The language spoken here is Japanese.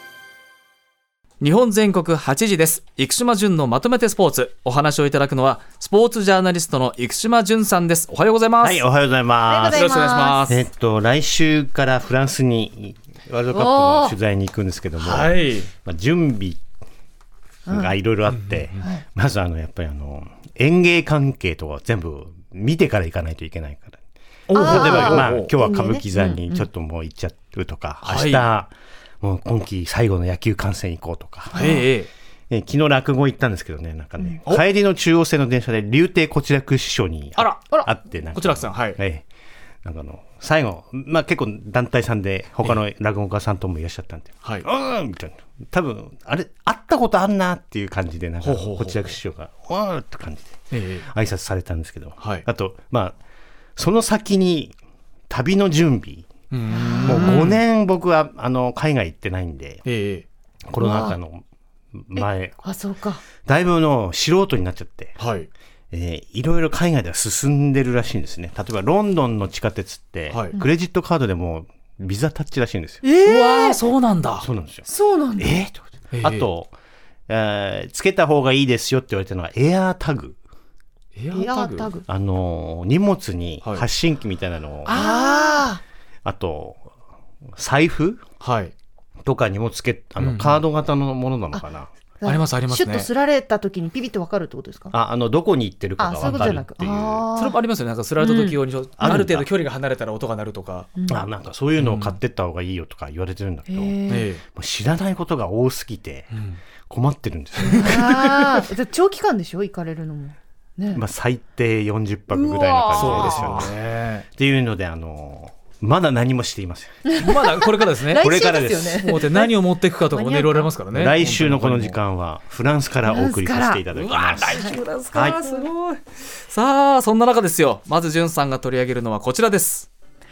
日本全国8時です生島淳のまとめてスポーツお話をいただくのはスポーツジャーナリストの生島淳さんですおはようございます、はい、おはようございます。よろしくお願いしますえっと、来週からフランスにワールドカップの取材に行くんですけども、いまあ、準備がいろいろあって、まずあのやっぱりあの園芸関係とか全部見てから行かないといけないから。お例えば、まあ、お今日は歌舞伎座にちょっともう行っちゃうとか、うんうん明日、もう今季最後の野球観戦行こうとか、ええええ昨日落語行ったんですけどね、なんかね、うんお帰りの中央線の電車で、竜亭こちらく師匠にあらあら会って、なんかこちらくさんはいええなんかあの最後、まあ、結構団体さんで他の落語家さんともいらっしゃったんで、はいうーんみたいな多分あれ会ったことあんなっていう感じでなんほかうほうほうこちらく師匠がうわーって感じでええ挨拶されたんですけど、はいあとまあその先に旅の準備もう5年僕はあの海外行ってないんでええコロナ禍の前あ、そうか。だいぶの素人になっちゃってはいえーいろいろ海外では進んでるらしいんですね。例えばロンドンの地下鉄って、はいクレジットカードでもうビザタッチらしいんですよ。ええうわーそうなんだそうなんですよ。そうなんだ。えーとええあと、えーつけた方がいいですよって言われたのはエアータグ。エアエアータグ。あのー荷物にはい発信機みたいなのを、ああと、財布はいとかにもつけ、あうんうの、んカード型のものなのかな。あ。ありますありますねシュッとすられた時にピピッとわかるってことですかあ、あの、どこに行ってるかあ、がそういわうことかじゃるなっく。ていう。それもありますよねなんかスライド時用に、あるんだある程度距離が離れたら音が鳴るとか、あ、なんかそういうのを買ってった方がいいよとか言われてるんだけど、もえう知らないことが多すぎて、えうん困ってるんですよ、 ああ。じゃあ長期間でしょ行かれるのも。ね。まあ、最低40泊ぐらいのそう感でじですすよよね。ねっていうのであのまだ何もしていません、まだこれからですね来これか週らでですすよね。もうで何を持っていくかとかもね間に合うかいろいろありますからね来週のこの時間はフランスからお送りさせていただきますフランスからすごいさあそんな中ですよまずじゅんさんが取り上げるのはこちらです